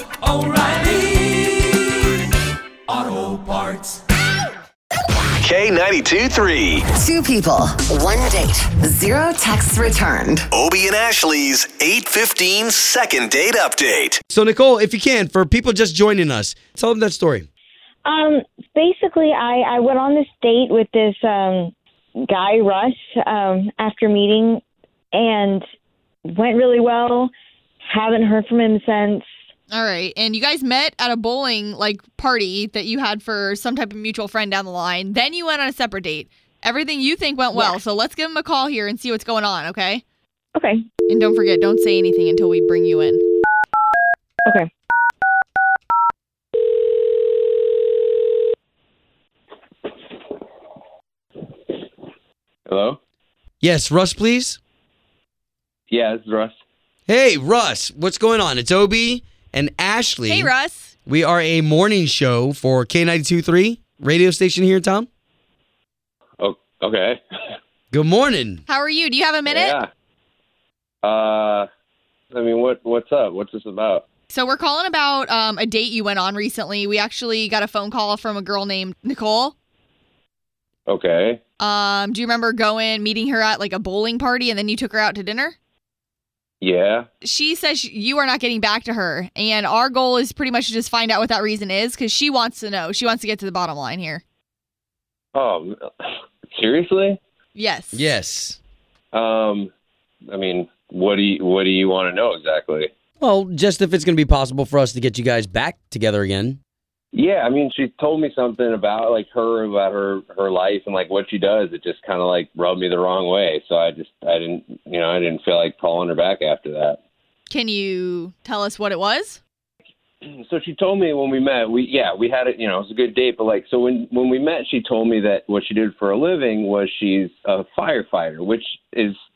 oh, O'Reilly Auto Parts. K92 3. Two people, one date, zero texts returned. Obie and Ashley's 815 second date update. So, Nicole, if you can, for people just joining us, tell them that story. Um, basically, I, I went on this date with this um, guy, Russ, um, after meeting, and went really well. Haven't heard from him since. All right. And you guys met at a bowling like party that you had for some type of mutual friend down the line. Then you went on a separate date. Everything you think went well. So let's give him a call here and see what's going on, okay? Okay, And don't forget, don't say anything until we bring you in. okay. Hello? Yes, Russ, please. Yeah, this is Russ. Hey, Russ, what's going on? It's Obi and Ashley. Hey, Russ. We are a morning show for K92.3 radio station here in town. Oh, okay. Good morning. How are you? Do you have a minute? Yeah. Uh, I mean, what what's up? What's this about? So we're calling about um, a date you went on recently. We actually got a phone call from a girl named Nicole. Okay. Um, do you remember going meeting her at like a bowling party and then you took her out to dinner? Yeah. she says sh- you are not getting back to her and our goal is pretty much to just find out what that reason is because she wants to know she wants to get to the bottom line here Oh, seriously? yes Yes. Um, I mean, what do you what do you want to know exactly? Well, just if it's going to be possible for us to get you guys back together again. Yeah, I mean, she told me something about like her about her her life and like what she does. It just kind of like rubbed me the wrong way. So I just I didn't you know I didn't feel like calling her back after that. can you tell us what it was so she told me when we met, we yeah, we had it. You know, it was a good date, but like, so when when we met, she told me that what she did for a living was she's a firefighter, which is